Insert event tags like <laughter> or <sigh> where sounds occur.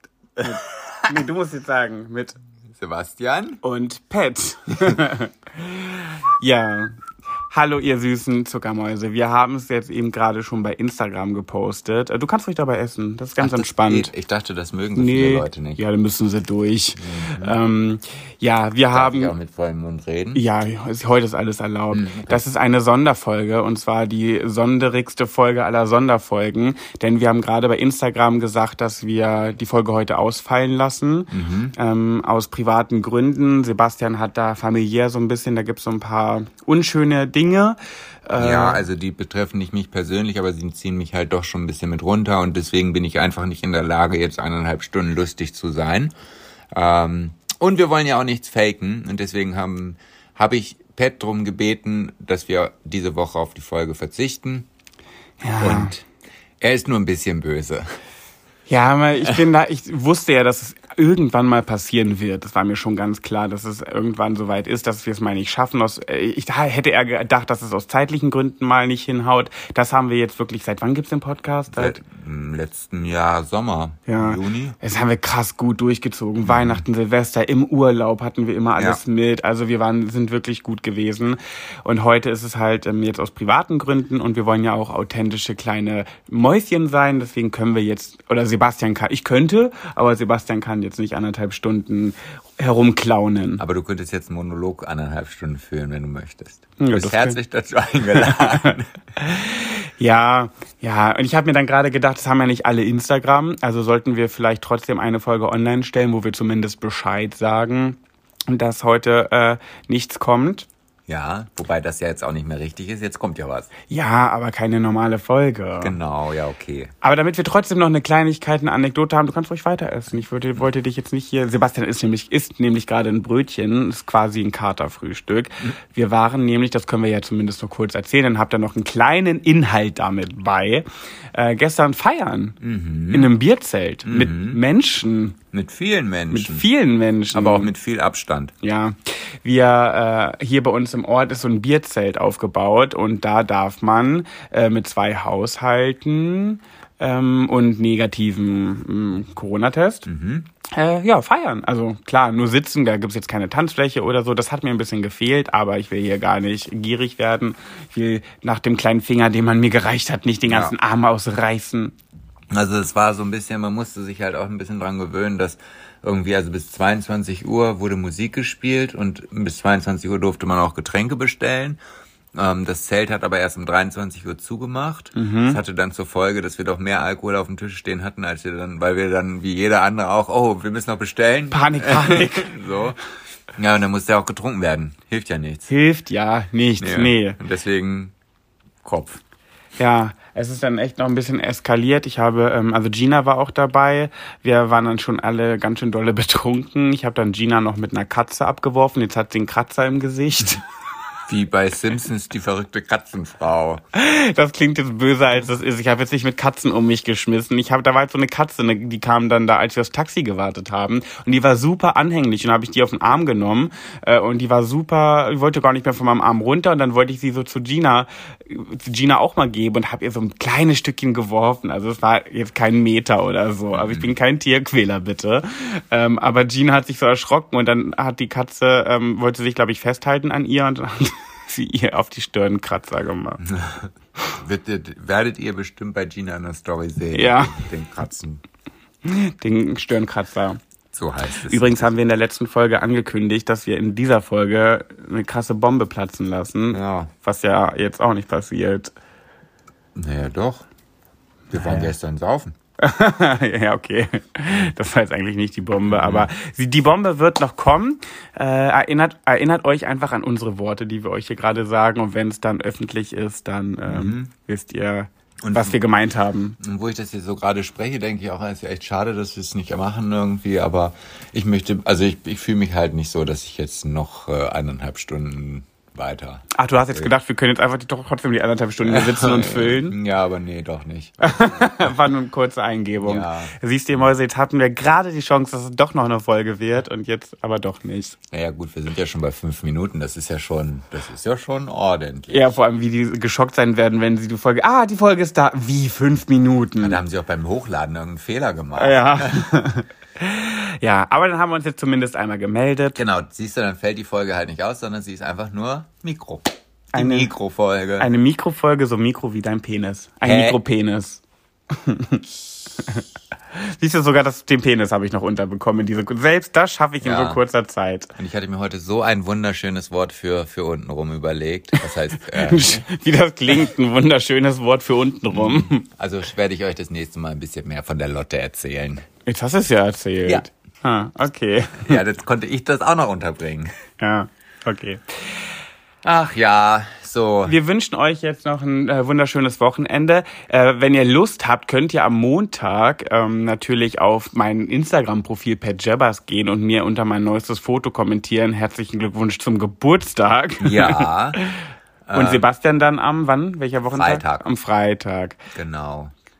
mit nee, du musst jetzt sagen, mit Sebastian. und Pet. <laughs> ja. Hallo, ihr süßen Zuckermäuse. Wir haben es jetzt eben gerade schon bei Instagram gepostet. Äh, Du kannst ruhig dabei essen. Das ist ganz entspannt. Ich dachte, das mögen so nee, viele Leute nicht. Mhm. ja, dann müssen sie durch. Ähm, ja, wir Darf ich auch haben. mit vollem Mund reden. Ja, ist- heute ist alles erlaubt. Das ist eine Sonderfolge und zwar die sonderigste Folge aller Sonderfolgen, denn wir haben gerade bei Instagram gesagt, dass wir die Folge heute ausfallen lassen, ähm, aus privaten Gründen. Sebastian hat da familiär so ein bisschen, da gibt es so ein paar unschöne Dinge. Ja, also die betreffen nicht mich persönlich, aber sie ziehen mich halt doch schon ein bisschen mit runter und deswegen bin ich einfach nicht in der Lage, jetzt eineinhalb Stunden lustig zu sein. Ähm, und wir wollen ja auch nichts faken und deswegen haben habe ich Pat drum gebeten, dass wir diese Woche auf die Folge verzichten. Und er ist nur ein bisschen böse. Ja, aber ich bin da, ich wusste ja, dass es irgendwann mal passieren wird. Das war mir schon ganz klar, dass es irgendwann soweit ist, dass wir es mal nicht schaffen. Aus, äh, ich da hätte eher gedacht, dass es aus zeitlichen Gründen mal nicht hinhaut. Das haben wir jetzt wirklich, seit wann gibt's den Podcast? Seit im letzten Jahr Sommer, ja, Juni. Das haben wir krass gut durchgezogen. Weihnachten, Silvester, im Urlaub hatten wir immer alles Ja. mit. Also wir waren, sind wirklich gut gewesen. Und heute ist es halt ähm, jetzt aus privaten Gründen und wir wollen ja auch authentische kleine Mäuschen sein. Deswegen können wir jetzt, oder Sebastian kann, ich könnte, aber Sebastian kann jetzt nicht anderthalb Stunden herumklaunen. Aber du könntest jetzt einen Monolog anderthalb Stunden führen, wenn du möchtest. Ja, Du bist das wär- herzlich dazu <laughs> eingeladen. Ja, ja. Und ich habe mir dann gerade gedacht, das haben ja nicht alle Instagram. Also sollten wir vielleicht trotzdem eine Folge online stellen, wo wir zumindest Bescheid sagen, dass heute äh, nichts kommt. ja, wobei das ja jetzt auch nicht mehr richtig ist. Jetzt kommt ja was. Ja, aber keine normale Folge. Genau, ja, okay. Aber damit wir trotzdem noch eine Kleinigkeit, eine Anekdote haben, du kannst ruhig weiter essen. Ich würde, wollte dich jetzt nicht hier. Sebastian ist nämlich, isst nämlich gerade ein Brötchen, ist quasi ein Katerfrühstück. Wir waren nämlich, das können wir ja zumindest noch kurz erzählen, dann habt ihr noch einen kleinen Inhalt damit bei. Äh, gestern feiern Mhm. in einem Bierzelt mit Menschen, Mit vielen mit Mhm. Menschen. vielen Menschen. aber auch mit viel Abstand. Ja, wir äh, hier bei uns im Ort ist so ein Bierzelt aufgebaut und da darf man äh, mit zwei Haushalten ähm, und negativen mm, Corona-Test äh, ja feiern. Also klar, nur sitzen, da gibt's jetzt keine Tanzfläche oder so. Das hat mir ein bisschen gefehlt, aber ich will hier gar nicht gierig werden. Ich will nach dem kleinen Finger, den man mir gereicht hat, nicht den Ja. ganzen Arm ausreißen. Also es war so ein bisschen, man musste sich halt auch ein bisschen dran gewöhnen, dass irgendwie, also bis 22 Uhr wurde Musik gespielt und bis 22 Uhr durfte man auch Getränke bestellen. Ähm, das Zelt hat aber erst um 23 Uhr zugemacht. Das hatte dann zur Folge, dass wir doch mehr Alkohol auf dem Tisch stehen hatten, als wir dann, weil wir dann wie jeder andere auch, oh, wir müssen noch bestellen. Panik, Panik. so. Ja, und dann musste ja auch getrunken werden. Hilft ja nichts. Hilft ja nichts, Ja. nee. Und deswegen Kopf. Ja, es ist dann echt noch ein bisschen eskaliert. Ich habe, ähm, also Gina war auch dabei. Wir waren dann schon alle ganz schön dolle betrunken. Ich habe dann Gina noch mit einer Katze abgeworfen. Jetzt hat sie einen Kratzer im Gesicht. Wie bei Simpsons die verrückte Katzenfrau. Das klingt jetzt böser, als das ist. Ich habe jetzt nicht mit Katzen um mich geschmissen. Ich habe, da war jetzt so eine Katze, ne, die kam dann da, als wir aufs Taxi gewartet haben. Und die war super anhänglich. Und dann habe ich die auf den Arm genommen. Äh, und die war super, ich wollte gar nicht mehr von meinem Arm runter. Und dann wollte ich sie so zu Gina, äh, zu Gina auch mal geben und habe ihr so ein kleines Stückchen geworfen. Also es war jetzt kein Meter oder so. Aber ich bin kein Tierquäler, bitte. Ähm, aber Gina hat sich so erschrocken und dann hat die Katze, ähm, wollte sich, glaube ich, festhalten an ihr und dann <laughs> hat sie ihr auf die Stirn einen Kratzer gemacht. Werdet, werdet ihr bestimmt bei Gina in der Story sehen. Ja. Den Kratzen. den Stirnkratzer. So heißt es. Übrigens haben wir in der letzten Folge angekündigt, dass wir in dieser Folge eine krasse Bombe platzen lassen. Ja. Was ja jetzt auch nicht passiert. <laughs> Naja, doch. Wir waren gestern saufen. ja, okay. Das war jetzt eigentlich nicht die Bombe, Mhm. aber sie, die Bombe wird noch kommen. Äh, erinnert, erinnert euch einfach an unsere Worte, die wir euch hier gerade sagen. Und wenn es dann öffentlich ist, dann ähm, wisst ihr, Mhm. Und- was wir gemeint haben. Und wo ich das hier so gerade spreche, denke ich auch, es ist ja echt schade, dass wir es nicht machen irgendwie. Aber ich möchte, also ich, ich fühle mich halt nicht so, dass ich jetzt noch äh, eineinhalb Stunden weiter. Ach, Ah, du hast Äh. jetzt gedacht, wir können jetzt einfach die, doch trotzdem die anderthalb Stunden hier sitzen <laughs> und füllen. Ah. Ja, aber nee, doch nicht. <laughs> War nur eine kurze Eingebung. Ja. Siehst du, Mäuse, jetzt hatten wir gerade die Chance, dass es doch noch eine Folge wird und jetzt aber doch nicht. Naja, gut, wir sind ja schon bei fünf Minuten. Das ist ja schon, das ist ja schon ordentlich. Ja, vor allem, wie die geschockt sein werden, wenn sie die Folge, ah, die Folge ist da, wie fünf Minuten. Da haben sie auch beim Hochladen irgendeinen Fehler gemacht. Ja. <laughs> ja, aber dann haben wir uns jetzt zumindest einmal gemeldet. Genau, siehst du, dann fällt die Folge halt nicht aus, sondern sie ist einfach nur Mikro. Die Eine- Mikrofolge. Eine Mikrofolge, so Mikro wie dein Penis. Ein Hä? Mikropenis. <laughs> Siehst du sogar, das, den Penis habe ich noch unterbekommen. Diese, selbst das schaffe ich in Ja. so kurzer Zeit. <laughs> Und ich hatte mir heute so ein wunderschönes Wort für, für untenrum überlegt. <laughs> Das heißt, äh, Wie das klingt, ein wunderschönes Wort für untenrum. also werde ich euch das nächste Mal ein bisschen mehr von der Lotte erzählen. Jetzt hast du es ja erzählt. Ja. Ah, okay. <laughs> Ja, jetzt konnte ich das auch noch unterbringen. Ja, okay. Ach ja, <laughs> so. Wir wünschen euch jetzt noch ein äh, wunderschönes Wochenende. Äh, wenn ihr Lust habt, könnt ihr am Montag ähm, natürlich auf mein Instagram-Profil per Jabbers gehen und mir unter mein neuestes Foto kommentieren. Herzlichen Glückwunsch zum Geburtstag. Ja, Und Sebastian dann am, wann? Welcher Wochentag? Freitag. Am Freitag. genau.